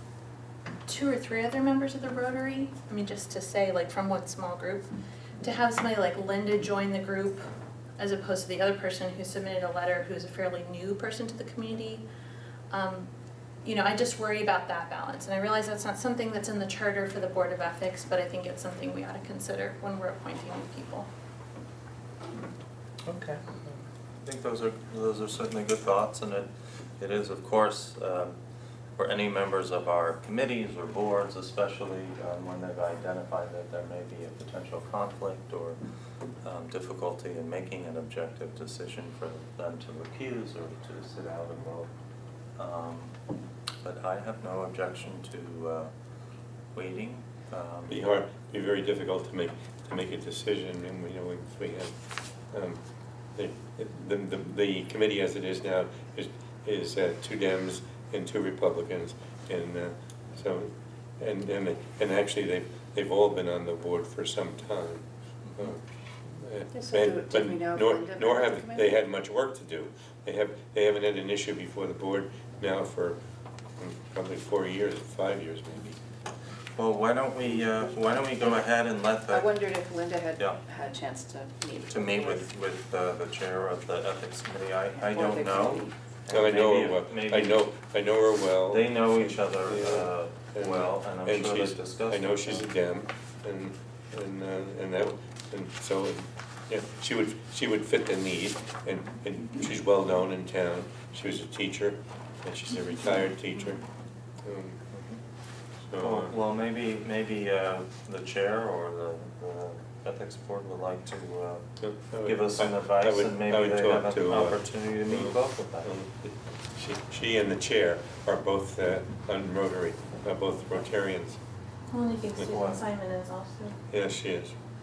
two or three other members of the Rotary, I mean, just to say like from one small group, to have somebody like Linda join the group as opposed to the other person who submitted a letter who's a fairly new person to the community. Um, you know, I just worry about that balance, and I realize that's not something that's in the charter for the Board of Ethics, but I think it's something we ought to consider when we're appointing new people. Okay. I think those are, those are certainly good thoughts, and it, it is, of course, um, for any members of our committees or boards especially, um, when they've identified that there may be a potential conflict or um, difficulty in making an objective decision for them to recuse or to sit out and vote. Um, But I have no objection to uh, waiting. um, Be hard, be very difficult to make, to make a decision, and we know if we have, um, the, the, the, the committee as it is now is, is uh, two Dems and two Republicans, and, uh, so, and, and, and actually, they've, they've all been on the board for some time. Uh, Yes, uh, I do. and- Did but we know if nor- Linda Nor made the have, they committee? had much work to do. They have, they haven't had an issue before the board now for mm, probably four years, five years maybe. Well, why don't we, uh, why don't we go ahead and let the I wondered if Linda had Yeah. had a chance to meet. to meet with, with uh, the chair of the ethics committee, I, I Or they don't could know. meet. No, I know her Maybe- well, I maybe- know, I know her well. They know each other, uh, And- well, and I'm sure she's- they've discussed. I know it. she's a Dem, and, and, uh, and that, and so, yeah, she would, she would fit the need, and, and she's well-known in town. She was a teacher, and she's a retired teacher. Um, Well, So, uh, well, maybe, maybe, uh, the chair or the, the ethics board would like to, uh, uh, I would- give us some I- I advice would- and I maybe would they talk have an to, uh, opportunity to meet both of them. Um, She, she and the chair are both, uh, on Rotary, are both Rotarians. I only think Good Susan point. Simon is also. Yes, she is,